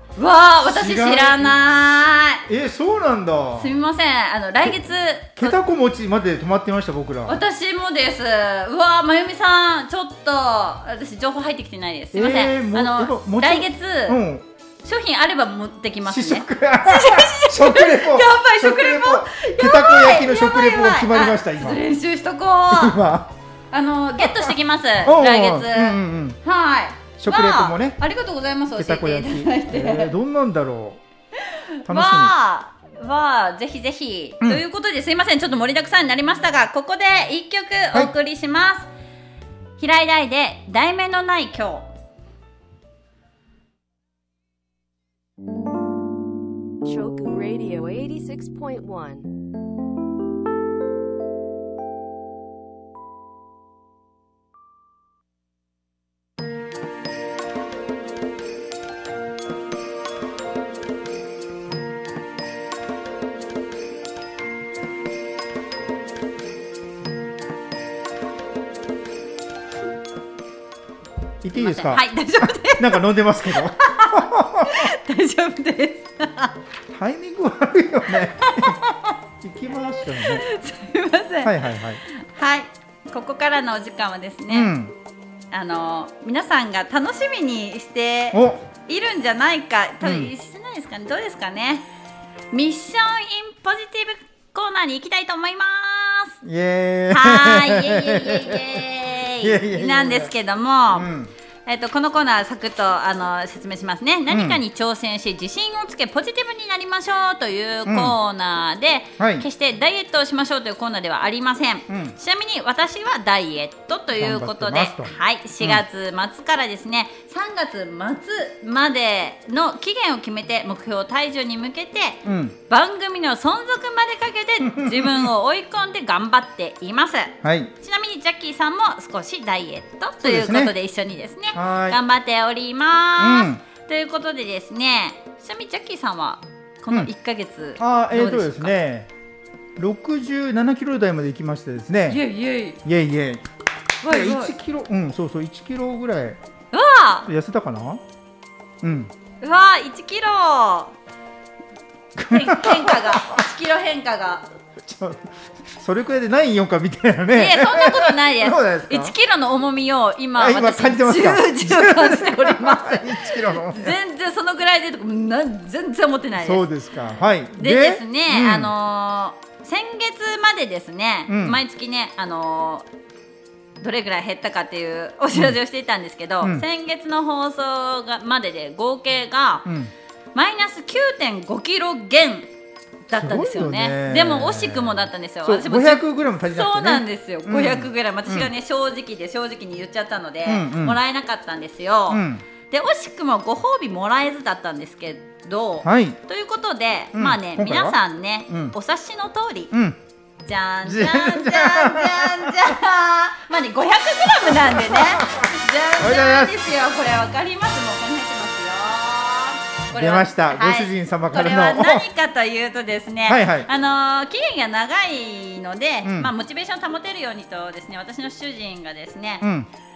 わあ私知知ららない。えそうなんだ。すみません。あの来月。けたこ餅まで止まってました僕ら。私もです。うわあまゆみさんちょっと私情報入ってきてないです。すいません、あの来月、うん。商品あれば持ってきますね試食 食レポ。やばい食レポ。けたこ焼きの食レポが決まりました今。練習しとこう。今。あのゲットしてきます。来月、うんうんうん。はい食レポもね。わあありがとうございます教えけていただいて、えーどんなんだろう？楽しみ。わあわあぜひぜひ、うん。ということですいませんちょっと盛りだくさんになりましたがここで一曲お送りします、平井大で題名のない今日。Shoku Radio 86.1. 言っていいですか？はい大丈夫です。なんか飲んでますけど。大丈夫です。タイミング悪いよね。行きましたね。すいません。はいはいはい。はいここからのお時間はですね、うん。あの皆さんが楽しみにしてお。いるんじゃないか。多分、うん。してないですかね。どうですかね。ミッションインポジティブコーナーに行きたいと思います。イエーイ。はーい。イエイ。イエ イ。イエイ。イエイ。なんですけども、うんえっとこのコーナーサクッとあの説明しますね。何かに挑戦し自信をつけポジティブになりましょうというコーナーで、はい。決してダイエットをしましょうというコーナーではありません、うん。ちなみに私はダイエットということではい。4月末からですね、3月末までの期限を決めて目標体重に向けて、うん。番組の存続までかけて 自分を追い込んで頑張っています。はい。ちなみにジャッキーさんも少しダイエットということで一緒にですねはい。頑張っております、うん。ということでですねちなみにジャッキーさんはこのうん。1か月あーえーとですどうでしょうか、ね67キロ台まで行きましてですね。イエイイエイイエイイエイいやわいわい1キロうんそうそう1キロぐらいうわ。痩せたかな？うん。うわ1キロ。変変化が。1キロ変化が。そそれくらいで何4かみたいないやねそんなことないです。そうですか？1キロの重みを今あ今私感じてますか？感じております。1キロの全然そのぐらいでとかなん全然思ってないです。そうですか。はい。でですね、うん。あのー先月までですね、うん。毎月ねあのーどれぐらい減ったかっていうお知らせをしていたんですけど、うん。先月の放送がまでで合計がうん。マイナス9.5キロ減だったんですよね。ね。でも惜しくもだったんですよ。私も500グラム足りなね。そうなんですよ。うん。500グラム、私がね正直で正直に言っちゃったので、うんうん。もらえなかったんですよ、うん。で惜しくもご褒美もらえずだったんですけど、はい。ということで、うん。まあね皆さんね、うん。お察しの通り、うんじゃんじゃんじゃんじゃんじゃん。まあね500グラムなんでね。じゃんじゃんですよ。これわかります？もうお金入ってますよ。出ました、はい。ご主人様からこれはの何かというとですね、はいはい。あのー期限が長いので、うん。まあモチベーションを保てるようにとですね、私の主人がですね、うん